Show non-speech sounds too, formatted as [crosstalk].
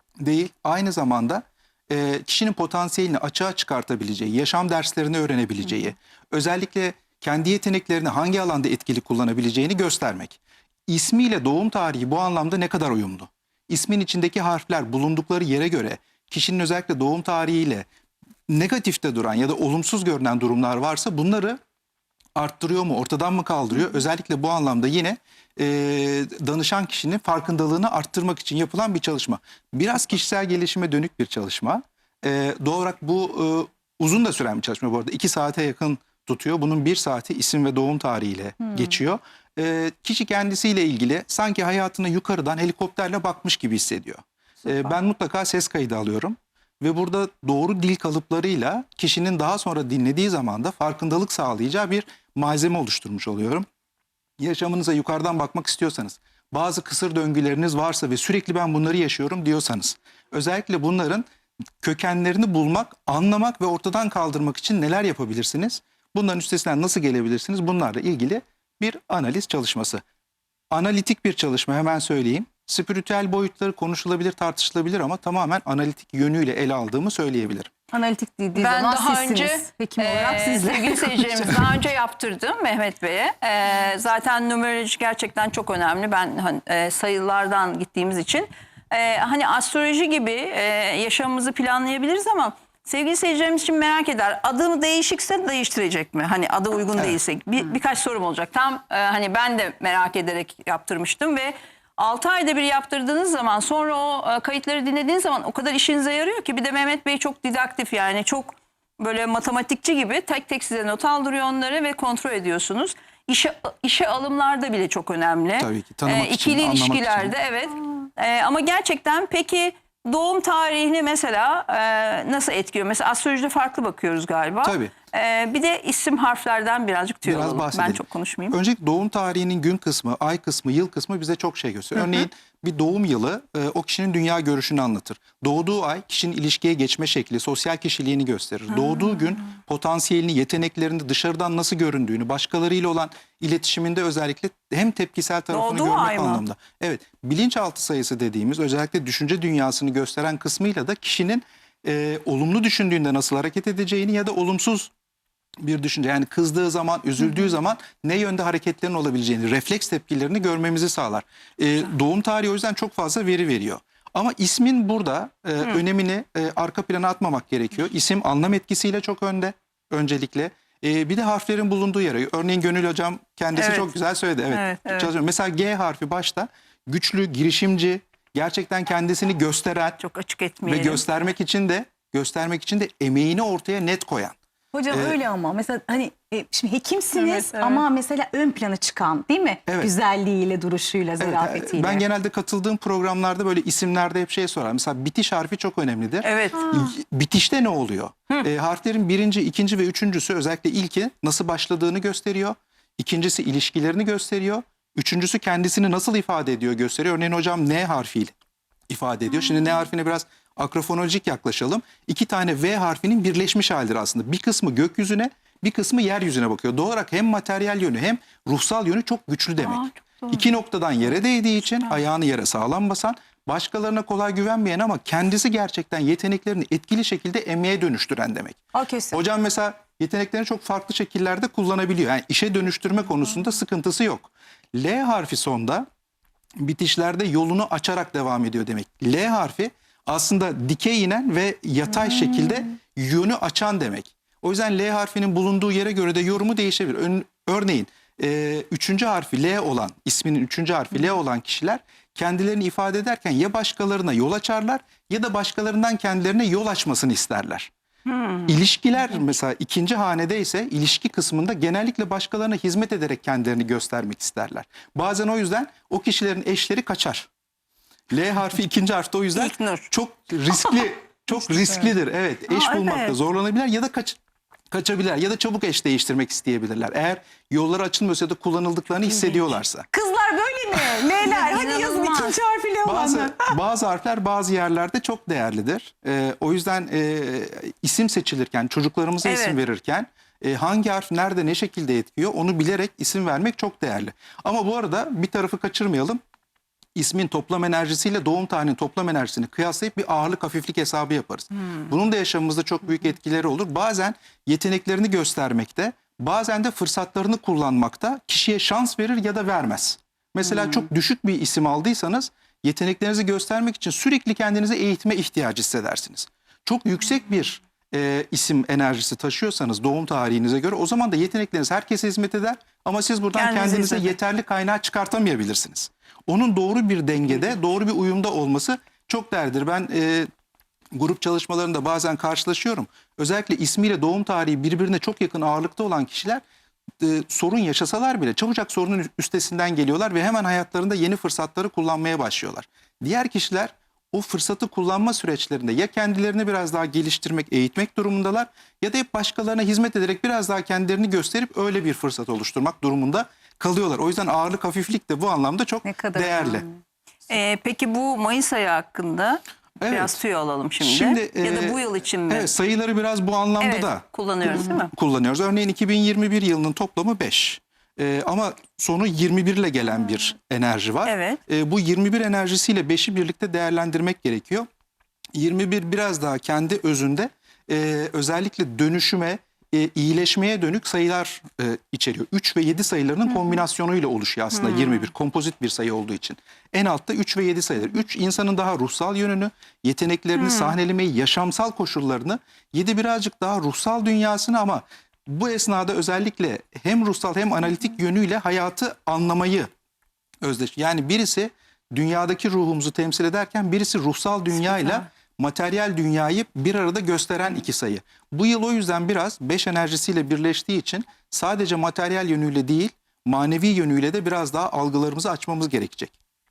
Değil, aynı zamanda e, kişinin potansiyelini açığa çıkartabileceği, yaşam derslerini öğrenebileceği, özellikle kendi yeteneklerini hangi alanda etkili kullanabileceğini göstermek. İsmiyle doğum tarihi bu anlamda ne kadar uyumlu? İsmin içindeki harfler bulundukları yere göre kişinin özellikle doğum tarihiyle negatifte duran ya da olumsuz görünen durumlar varsa bunları arttırıyor mu, ortadan mı kaldırıyor? Özellikle bu anlamda yine e, danışan kişinin farkındalığını arttırmak için yapılan bir çalışma. Biraz kişisel gelişime dönük bir çalışma. E, doğal olarak bu e, uzun da süren bir çalışma bu arada. iki saate yakın tutuyor. Bunun bir saati isim ve doğum tarihiyle geçiyor. E, kişi kendisiyle ilgili sanki hayatına yukarıdan helikopterle bakmış gibi hissediyor. E, ben mutlaka ses kaydı alıyorum. Ve burada doğru dil kalıplarıyla kişinin daha sonra dinlediği zaman da farkındalık sağlayacağı bir malzeme oluşturmuş oluyorum. Yaşamınıza yukarıdan bakmak istiyorsanız, bazı kısır döngüleriniz varsa ve sürekli ben bunları yaşıyorum diyorsanız, özellikle bunların kökenlerini bulmak, anlamak ve ortadan kaldırmak için neler yapabilirsiniz? Bunların üstesinden nasıl gelebilirsiniz? Bunlarla ilgili bir analiz çalışması. Analitik bir çalışma hemen söyleyeyim. Spiritüel boyutları konuşulabilir, tartışılabilir ama tamamen analitik yönüyle ele aldığımı söyleyebilirim. Analitik dediği Ben zaman daha sizsiniz. önce Hekim olarak e, sizle. sevgili seyircilerimiz [laughs] daha önce yaptırdım Mehmet Bey'e. E, zaten numeroloji gerçekten çok önemli. Ben hani, e, sayılardan gittiğimiz için. E, hani astroloji gibi e, yaşamımızı planlayabiliriz ama sevgili seyircilerimiz için merak eder. Adı değişikse değiştirecek mi? Hani adı uygun değilse. Bir, birkaç sorum olacak. Tam e, hani ben de merak ederek yaptırmıştım ve 6 ayda bir yaptırdığınız zaman sonra o e, kayıtları dinlediğiniz zaman o kadar işinize yarıyor ki bir de Mehmet Bey çok didaktif yani çok böyle matematikçi gibi tek tek size not aldırıyor onları ve kontrol ediyorsunuz. İşe, işe alımlarda bile çok önemli. Tabii ki, tanımak için, ikili anlamak ilişkilerde evet. Ee, ama gerçekten peki doğum tarihini mesela e, nasıl etkiliyor? Mesela astrolojide farklı bakıyoruz galiba. Tabii. Ee, bir de isim harflerden birazcık tüyo Biraz alalım. Ben bahsedelim. çok konuşmayayım. Öncelikle doğum tarihinin gün kısmı, ay kısmı, yıl kısmı bize çok şey gösteriyor. Örneğin bir doğum yılı e, o kişinin dünya görüşünü anlatır. Doğduğu ay kişinin ilişkiye geçme şekli, sosyal kişiliğini gösterir. Doğduğu gün potansiyelini, yeteneklerini dışarıdan nasıl göründüğünü, başkalarıyla olan iletişiminde özellikle hem tepkisel tarafını Doğduğu görmek anlamında. Evet, bilinçaltı sayısı dediğimiz özellikle düşünce dünyasını gösteren kısmıyla da kişinin e, olumlu düşündüğünde nasıl hareket edeceğini ya da olumsuz bir düşünce yani kızdığı zaman, üzüldüğü zaman ne yönde hareketlerin olabileceğini, refleks tepkilerini görmemizi sağlar. Ee, doğum tarihi o yüzden çok fazla veri veriyor. Ama ismin burada e, önemini e, arka plana atmamak gerekiyor. İsim anlam etkisiyle çok önde öncelikle. E, bir de harflerin bulunduğu yere. Örneğin Gönül Hocam kendisi Evet. çok güzel söyledi. Evet, Evet, evet. çalışıyorum. Mesela G harfi başta güçlü, girişimci, gerçekten kendisini gösteren Çok açık ve etmeyelim. göstermek için de göstermek için de emeğini ortaya net koyan. Hocam Ee, öyle ama mesela hani e, şimdi hekimsiniz Evet, evet. ama mesela ön plana çıkan değil mi? Evet. Güzelliğiyle, duruşuyla, Evet, zarafetiyle. ben genelde katıldığım programlarda böyle isimlerde hep şey sorar. Mesela bitiş harfi çok önemlidir. Evet. Bitişte ne oluyor? E, harflerin birinci, ikinci ve üçüncüsü özellikle ilki nasıl başladığını gösteriyor. İkincisi ilişkilerini gösteriyor. Üçüncüsü kendisini nasıl ifade ediyor gösteriyor. Örneğin hocam N harfiyle ifade ediyor. Şimdi N harfine biraz akrofonolojik yaklaşalım. İki tane V harfinin birleşmiş halidir aslında. Bir kısmı gökyüzüne, bir kısmı yeryüzüne bakıyor. Doğal olarak hem materyal yönü hem ruhsal yönü çok güçlü demek. Aa, çok doğru. İki noktadan yere değdiği için ayağını yere sağlam basan, başkalarına kolay güvenmeyen ama kendisi gerçekten yeteneklerini etkili şekilde emeğe dönüştüren demek. Kesin. Hocam mesela yeteneklerini çok farklı şekillerde kullanabiliyor. Yani işe dönüştürme konusunda sıkıntısı yok. L harfi sonda bitişlerde yolunu açarak devam ediyor demek. L harfi aslında dikey inen ve yatay şekilde yönü açan demek. O yüzden L harfinin bulunduğu yere göre de yorumu değişebilir. Ön- örneğin e, üçüncü harfi L olan, isminin üçüncü harfi L olan kişiler kendilerini ifade ederken ya başkalarına yol açarlar ya da başkalarından kendilerine yol açmasını isterler. İlişkiler mesela ikinci hanede ise ilişki kısmında genellikle başkalarına hizmet ederek kendilerini göstermek isterler. Bazen o yüzden o kişilerin eşleri kaçar. L harfi ikinci harfte o yüzden İlknur. çok riskli, [laughs] çok risklidir. Evet, eş Aa, bulmakta evet. zorlanabilir ya da kaç kaçabilirler ya da çabuk eş değiştirmek isteyebilirler. Eğer yolları açılmıyorsa da kullanıldıklarını hissediyorlarsa. Kızlar böyle mi? L'ler. Hadi yazın İnanılmaz. ikinci harfiyle olanlar. Bazı bazı harfler bazı yerlerde çok değerlidir. Ee, o yüzden e, isim seçilirken, çocuklarımıza Evet. isim verirken e, hangi harf nerede ne şekilde etkiyor onu bilerek isim vermek çok değerli. Ama bu arada bir tarafı kaçırmayalım. İsmin toplam enerjisiyle doğum tarihinin toplam enerjisini kıyaslayıp bir ağırlık hafiflik hesabı yaparız. Bunun da yaşamımızda çok büyük etkileri olur. Bazen yeteneklerini göstermekte, bazen de fırsatlarını kullanmakta kişiye şans verir ya da vermez. Mesela çok düşük bir isim aldıysanız yeteneklerinizi göstermek için sürekli kendinizi eğitme ihtiyacı hissedersiniz. Çok yüksek bir e, isim enerjisi taşıyorsanız doğum tarihinize göre o zaman da yetenekleriniz herkese hizmet eder ama siz buradan Kendinize kendinize hizmet. yeterli kaynağı çıkartamayabilirsiniz. Onun doğru bir dengede, doğru bir uyumda olması çok değerlidir. Ben e, grup çalışmalarında bazen karşılaşıyorum. Özellikle ismiyle doğum tarihi birbirine çok yakın ağırlıkta olan kişiler e, sorun yaşasalar bile çabucak sorunun üstesinden geliyorlar ve hemen hayatlarında yeni fırsatları kullanmaya başlıyorlar. Diğer kişiler o fırsatı kullanma süreçlerinde ya kendilerini biraz daha geliştirmek, eğitmek durumundalar ya da hep başkalarına hizmet ederek biraz daha kendilerini gösterip öyle bir fırsat oluşturmak durumunda kalıyorlar. O yüzden ağırlık hafiflik de bu anlamda çok değerli. önemli. Ee, peki bu Mayıs ayı hakkında Evet. biraz tüyo alalım şimdi. Şimdi, ya da e, bu yıl için mi? Evet sayıları biraz bu anlamda Evet, da kullanıyoruz değil mi? kullanıyoruz. Örneğin 2021 yılının toplamı 5. Ee, ama sonu 21 ile gelen bir enerji var. Evet. Ee, bu 21 enerjisiyle 5'i birlikte değerlendirmek gerekiyor. 21 biraz daha kendi özünde e, özellikle dönüşüme, e, iyileşmeye dönük sayılar e, içeriyor. 3 ve 7 sayılarının kombinasyonuyla oluşuyor aslında 21. Kompozit bir sayı olduğu için. En altta 3 ve 7 sayılar. 3 insanın daha ruhsal yönünü, yeteneklerini, sahnelemeyi, yaşamsal koşullarını. 7 birazcık daha ruhsal dünyasını ama bu esnada özellikle hem ruhsal hem analitik yönüyle hayatı anlamayı özdeş. Yani birisi dünyadaki ruhumuzu temsil ederken birisi ruhsal dünyayla materyal dünyayı bir arada gösteren iki sayı. Bu yıl o yüzden biraz 5 enerjisiyle birleştiği için sadece materyal yönüyle değil manevi yönüyle de biraz daha algılarımızı açmamız gerekecek.